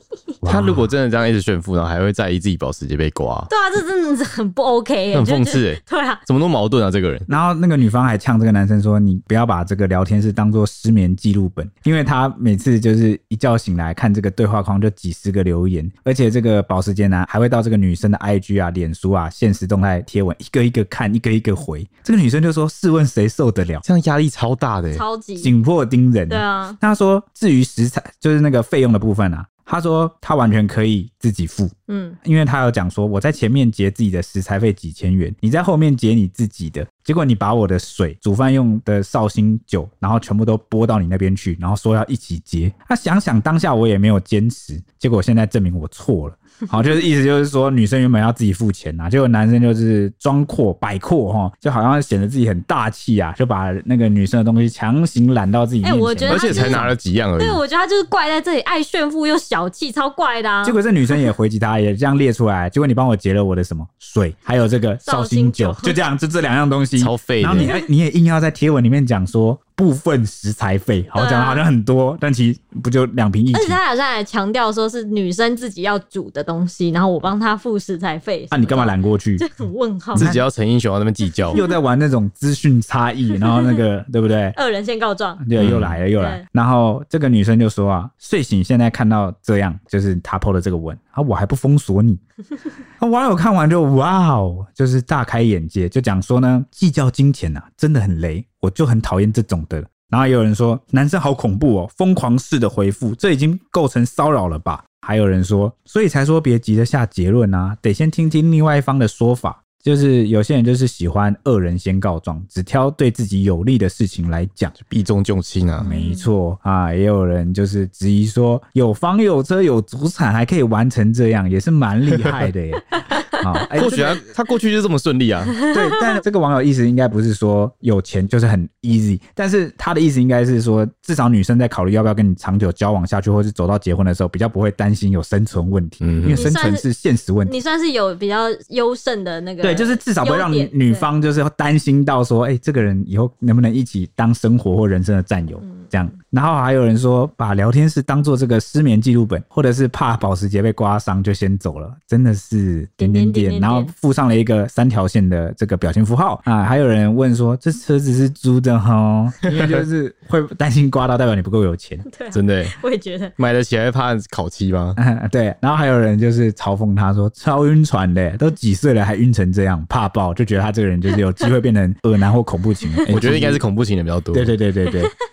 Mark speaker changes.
Speaker 1: 哇”
Speaker 2: 他如果真的这样一直炫富，然后还会在意自己保时捷被刮，
Speaker 3: 对啊，这真的是很不 OK，耶欸
Speaker 2: 很
Speaker 3: 就
Speaker 2: 讽刺
Speaker 1: 欸
Speaker 2: 哎，
Speaker 3: 对啊，
Speaker 2: 怎么那么矛盾啊？这个人
Speaker 1: 然后那个女方还呛这个男生说：“你不要把这个聊天室当做失眠记录本，因为他每次就是一觉醒来看这个对话框就几十个留言，而且这个保时捷男还会到这个女生的 IG 啊、脸书啊、现实动态贴文一个一个看，一个一个回。这个女生就说：试问谁受得了？
Speaker 2: 这样压力超大的欸，
Speaker 3: 超级
Speaker 1: 紧迫盯人。
Speaker 3: 对啊，
Speaker 1: 那他说至于食材就是那个费用的部分啊，他说他完全可以自己付，
Speaker 3: 嗯，
Speaker 1: 因为他有讲说，我在前面结自己的食材费几千元，你在后面结你自己的，结果你把我的水、煮饭用的绍兴酒，然后全部都拨到你那边去，然后说要一起结。那、想想当下我也没有坚持，结果现在证明我错了。 好，就是意思就是说，女生原本要自己付钱呐、结果男生就是装阔摆阔哈，就好像显得自己很大气啊，就把那个女生的东西强行揽到自己面
Speaker 3: 哎
Speaker 1: 前。
Speaker 3: 我觉得
Speaker 2: 欸而且才拿了几样而已
Speaker 3: 对，。我觉得他就是怪在这里，爱炫富又小气，超怪的啊
Speaker 1: 结。果这女生也回击他，也这样列出来。结果你帮我结了我的什么水，还有这个绍兴酒
Speaker 3: 绍兴，酒
Speaker 1: 就这样，就这两样东西。
Speaker 2: 超废的欸
Speaker 1: 然后你还你也硬要在贴文里面讲说部分食材费，好
Speaker 3: 对啊
Speaker 1: 讲的好像很多，但其实不就两瓶一
Speaker 3: 而且
Speaker 1: 起
Speaker 3: 他好像还强调说是女生自己要煮的东西，然后我帮她付食材费。
Speaker 1: 啊？你干嘛？揽过去
Speaker 3: 这？很问号，
Speaker 2: 自己要逞英雄，要那边计较，
Speaker 1: 又在玩那种资讯差异，然后那个对不对？
Speaker 3: 恶人先告状。
Speaker 1: 对，
Speaker 2: 嗯
Speaker 1: 又来了又来
Speaker 3: 对。
Speaker 1: 然后这个女生就说啊，睡醒现在看到这样，就是她 PO 的这个文啊，我还不封锁你。啊，网友看完就哇哦，就是大开眼界，就讲说呢，计较金钱啊，真的很雷，我就很讨厌这种的。然后也有人说，男生好恐怖哦，疯狂式的回复，这已经构成骚扰了吧？还有人说，所以才说别急着下结论啊，得先听听另外一方的说法。就是有些人就是喜欢恶人先告状，只挑对自己有利的事情来讲。
Speaker 2: 避重就轻啊。
Speaker 1: 没错啊，也有人就是质疑说，有房有车有祖产，还可以玩成这样，也是蛮厉害 的耶。啊，哎
Speaker 2: 或许他他过去就这么 顺利啊，
Speaker 1: 对，但这个网友意思应该不是说有钱就是很 easy，但是他的意思应该是说，至少女生在考虑要不要跟你长久交往下去，或是走到结婚的时候，比较不会担心有生存问题，
Speaker 2: 嗯
Speaker 1: 因为生存是现实问题。
Speaker 3: 你算是有比较优胜的那个优
Speaker 1: 对，
Speaker 3: 点，
Speaker 1: 就是至少不会让女女
Speaker 3: 对
Speaker 1: 方就是担心到说，哎、这个人以后能不能一起当生活或人生的战友
Speaker 3: 嗯
Speaker 1: 这样。然后还有人说，把聊天室当做这个失眠记录本，或者是怕保时捷被刮伤就先走了，真的是
Speaker 3: 点
Speaker 1: 点点
Speaker 3: 点
Speaker 1: 点。
Speaker 3: 点
Speaker 1: 然后
Speaker 3: 点
Speaker 1: 附上了一个三条线的这个表情符号啊。还有人问说，这车子是租 的哈，因为就是会担心刮到，代表你不够有钱。
Speaker 3: 对啊、
Speaker 2: 真的欸、
Speaker 3: 我也觉得
Speaker 2: 买得起来怕烤漆吗？
Speaker 3: 嗯
Speaker 1: 对，然后还有人就是嘲讽他说超晕船的，都几岁了还晕成这样，怕爆，就觉得他这个人就是有机会变成恶男或恐怖情 人。哎
Speaker 2: 我觉得应该是恐怖情人比较多。
Speaker 1: 对对对对对，